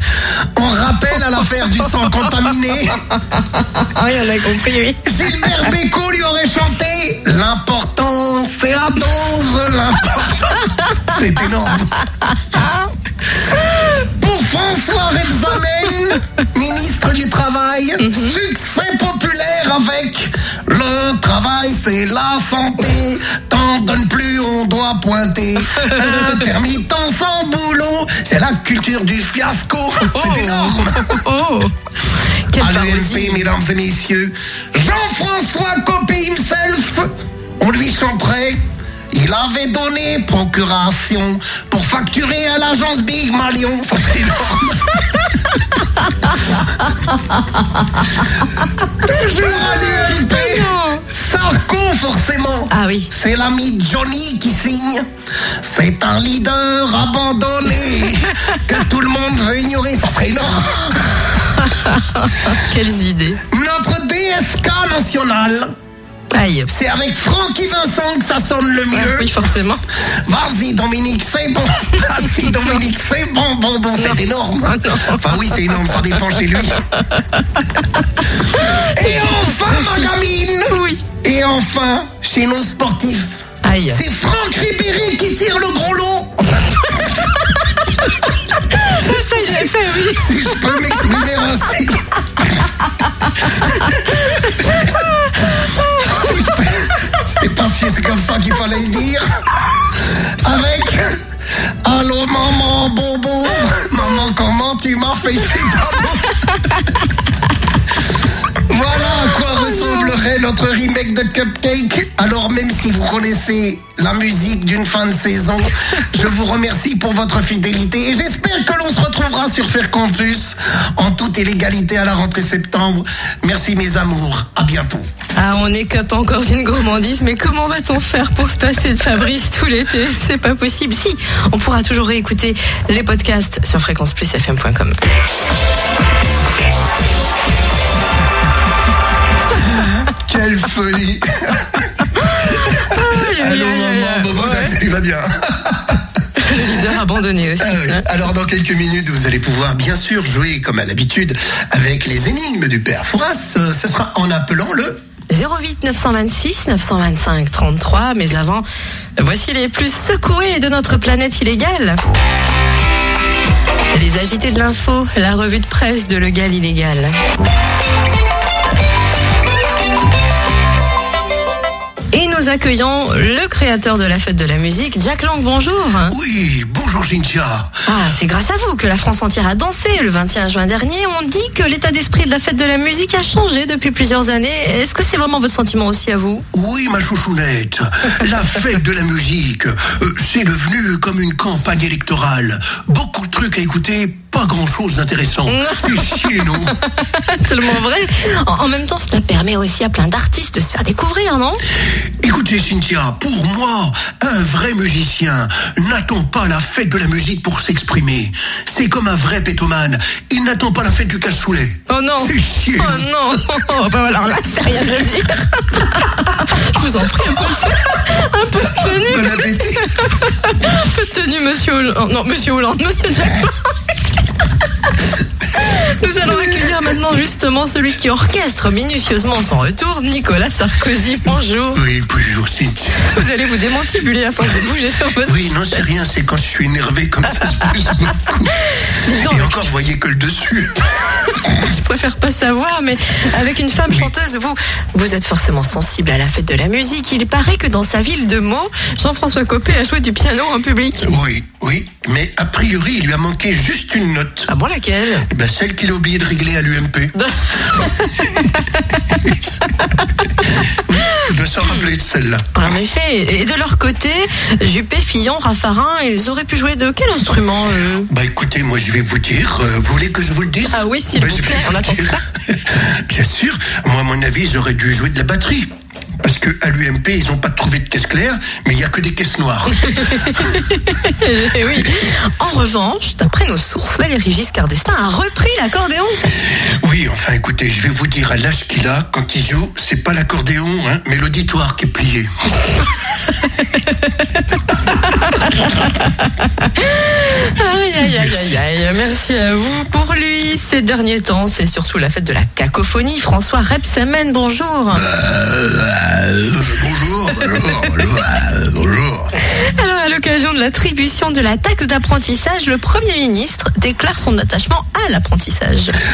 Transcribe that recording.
on rappelle à l'affaire du sang contaminé. Ah oui, on a compris, oui. Gilbert Bécaud lui aurait chanté L'important, c'est la dose, l'important. C'est énorme. Pour François Rebsamen, ministre du Travail, succès populaire avec Le travail, c'est la santé. T'en donnes plus, on doit pointer. Intermittent sans boulot, c'est la culture du fiasco. C'est énorme. Oh Quelle À parodie. l'EMP, mesdames et messieurs, Jean-François Copé himself, on lui chanterait. Il avait donné procuration pour facturer à l'agence Big Malion. Ça fait énorme. Toujours à l'UMP. non. Sarko, forcément. Ah oui. C'est l'ami de Johnny qui signe. C'est un leader abandonné que tout le monde veut ignorer. Ça serait énorme. Quelles idées. Notre DSK national, Aïe. c'est avec Francky Vincent que ça sonne le Ah mieux. Oui, forcément. Vas-y Dominique, c'est bon. Vas-y Dominique, c'est bon, bon, bon, c'est énorme. Ah, Enfin oui, c'est énorme, ça dépend chez lui. Et enfin, ma gamine. Oui. Et enfin, chez nos sportifs, Aïe. c'est Franck Ribéry qui tire le gros lot. Enfin, Ça, il l'a fait, oui. si je peux m'exprimer ainsi. Si je peux- je sais pas si c'est comme ça qu'il fallait le dire. Avec Allô maman bobo, maman comment tu m'as fait Je suis pas beau. Voilà à quoi ressemblerait notre remake de Cupcake. Alors même si vous connaissez la musique d'une fin de saison, je vous remercie pour votre fidélité et j'espère que l'on se retrouvera sur Faire Campus en toute illégalité à la rentrée septembre. Merci mes amours, à bientôt. Ah, on écope encore d'une gourmandise, mais comment va-t-on faire pour se passer de Fabrice tout l'été C'est pas possible. Si, on pourra toujours réécouter les podcasts sur fréquenceplusfm.com. Oh Quelle folie Allô, maman, Bobo, ça, ça lui va bien. Leader abandonné aussi. hein. Ah oui. Alors, dans quelques minutes, vous allez pouvoir, bien sûr, jouer, comme à l'habitude, avec les énigmes du père Fouras. Euh, Ce sera en appelant le... 08 926 925 33, mais avant, voici les plus secoués de notre planète illégale. Les agités de l'info, la revue de presse de Legal Illégal. Et nous accueillons le créateur de la fête de la musique, Jack Lang, bonjour Oui, bonjour, Cynthia. Ah, c'est grâce à vous que la France entière a dansé le 21 juin dernier. On dit que l'état d'esprit de la fête de la musique a changé depuis plusieurs années. Est-ce que c'est vraiment votre sentiment aussi à vous Oui, ma chouchounette, la fête de la musique, euh, c'est devenu comme une campagne électorale. Beaucoup de trucs à écouter pas grand-chose d'intéressant. C'est chier, non Tellement vrai. En, en même temps, cela permet aussi à plein d'artistes de se faire découvrir, non Écoutez, Cynthia, pour moi, un vrai musicien n'attend pas la fête de la musique pour s'exprimer. C'est comme un vrai pétomane. Il n'attend pas la fête du cassoulet. Oh non C'est chier. Oh non Oh, bah alors là, c'est rien de le dire. Je vous en prie, un peu de- un peu de tenue. Bon appétit. Peu de tenue, monsieur Hollande. Non, monsieur Hollande, monsieur Jackpot. Nous allons accueillir maintenant justement celui qui orchestre minutieusement son retour, Nicolas Sarkozy. Bonjour. Oui, bonjour, Cynthia. Vous allez vous démantibuler à force de bouger sur votre. Oui, non, c'est rien, c'est quand je suis énervé comme ça, je pousse beaucoup. Et encore, vous voyez que le dessus. Je préfère pas savoir, mais avec une femme chanteuse, vous, vous êtes forcément sensible à la fête de la musique. Il paraît que dans sa ville de Meaux, Jean-François Copé a joué du piano en public. Oui, oui, mais a priori, il lui a manqué juste une note. Ah bon, laquelle Eh ben, celle qu'il a oublié de régler à l'UMP. Il doit s'en rappeler de celle-là. En effet, et de leur côté, Juppé, Fillon, Raffarin, ils auraient pu jouer de quel instrument eux Bah écoutez, moi je vais vous dire. euh, vous voulez que je vous le dise Ah oui, s'il Bah, vous je vais plaît, on attend dire. Bien sûr. Moi, à mon avis, j'aurais dû jouer de la batterie. Parce que à l'UMP, ils n'ont pas trouvé de caisse claire, mais il n'y a que des caisses noires. Eh oui. En revanche, d'après nos sources, Valéry Giscard d'Estaing a repris l'accordéon. oui, enfin écoutez, je vais vous dire à l'âge qu'il a, quand il joue, c'est pas l'accordéon, hein, mais l'auditoire qui est plié. Aïe, aïe, aïe, aïe, aïe. Merci à vous pour lui. Ces derniers temps, c'est surtout la fête de la cacophonie. François Repsamen, bonjour. Euh, bonjour, bonjour, bonjour, euh, bonjour. Alors, à l'occasion de l'attribution de la taxe d'apprentissage, le Premier ministre déclare son attachement à l'apprentissage.